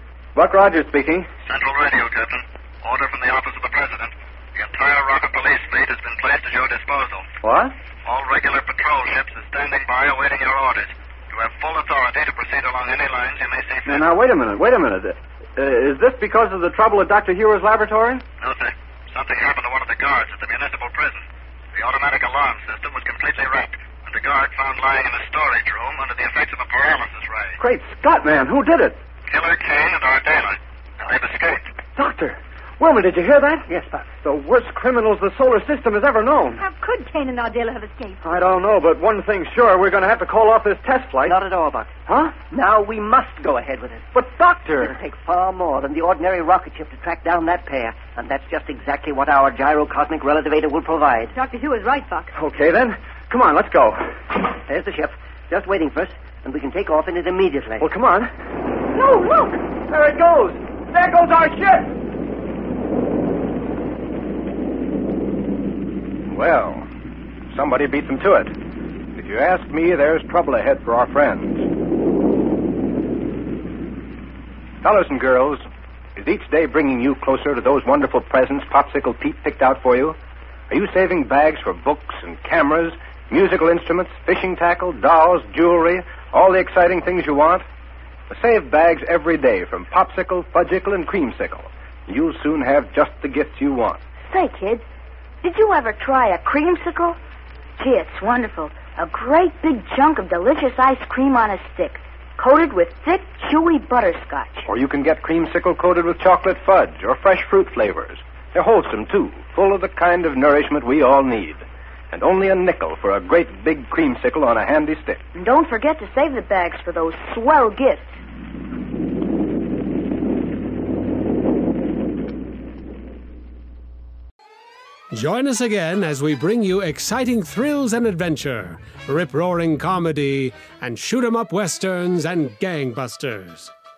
Buck Rogers speaking. Central Radio, Captain. Order from the office of the president. The entire rocket police fleet has been placed at your disposal. What? All regular patrol ships are standing by awaiting your orders. You have full authority to proceed along any lines you may see Now, fit. now, wait a minute, wait a minute. Uh, is this because of the trouble at Dr. Hewer's laboratory? No, sir. Something happened to one of the guards at the municipal prison. The automatic alarm system was completely wrecked, and the guard found lying in a storage room under the effects of a paralysis ray. Great Scott, man, who did it? Killer Kane and Ardana. Now, they've escaped. Doctor, Wilma, did you hear that? Yes, Buck. The worst criminals the solar system has ever known. How could Kane and Ardella have escaped? I don't know, but one thing's sure, we're going to have to call off this test flight. Not at all, Buck. Huh? Now we must go ahead with it. But, Doctor... It takes far more than the ordinary rocket ship to track down that pair, and that's just exactly what our gyrocosmic relativator will provide. Dr. Hugh is right, Buck. Okay, then. Come on, let's go. There's the ship, just waiting for us, and we can take off in it immediately. Well, come on. no, look! There it goes. There goes our ship. Well, somebody beat them to it. If you ask me, there's trouble ahead for our friends. Fellows and girls, is each day bringing you closer to those wonderful presents Popsicle Pete picked out for you? Are you saving bags for books and cameras, musical instruments, fishing tackle, dolls, jewelry, all the exciting things you want? Save bags every day from Popsicle, Fudgicle, and Creamsicle. You'll soon have just the gifts you want. Say, kids, did you ever try a creamsicle? Gee, it's wonderful. A great big chunk of delicious ice cream on a stick, coated with thick, chewy butterscotch. Or you can get creamsicle coated with chocolate fudge or fresh fruit flavors. They're wholesome, too, full of the kind of nourishment we all need. And only a nickel for a great big creamsicle on a handy stick. And don't forget to save the bags for those swell gifts. Join us again as we bring you exciting thrills and adventure, rip roaring comedy, and shoot 'em up westerns and gangbusters.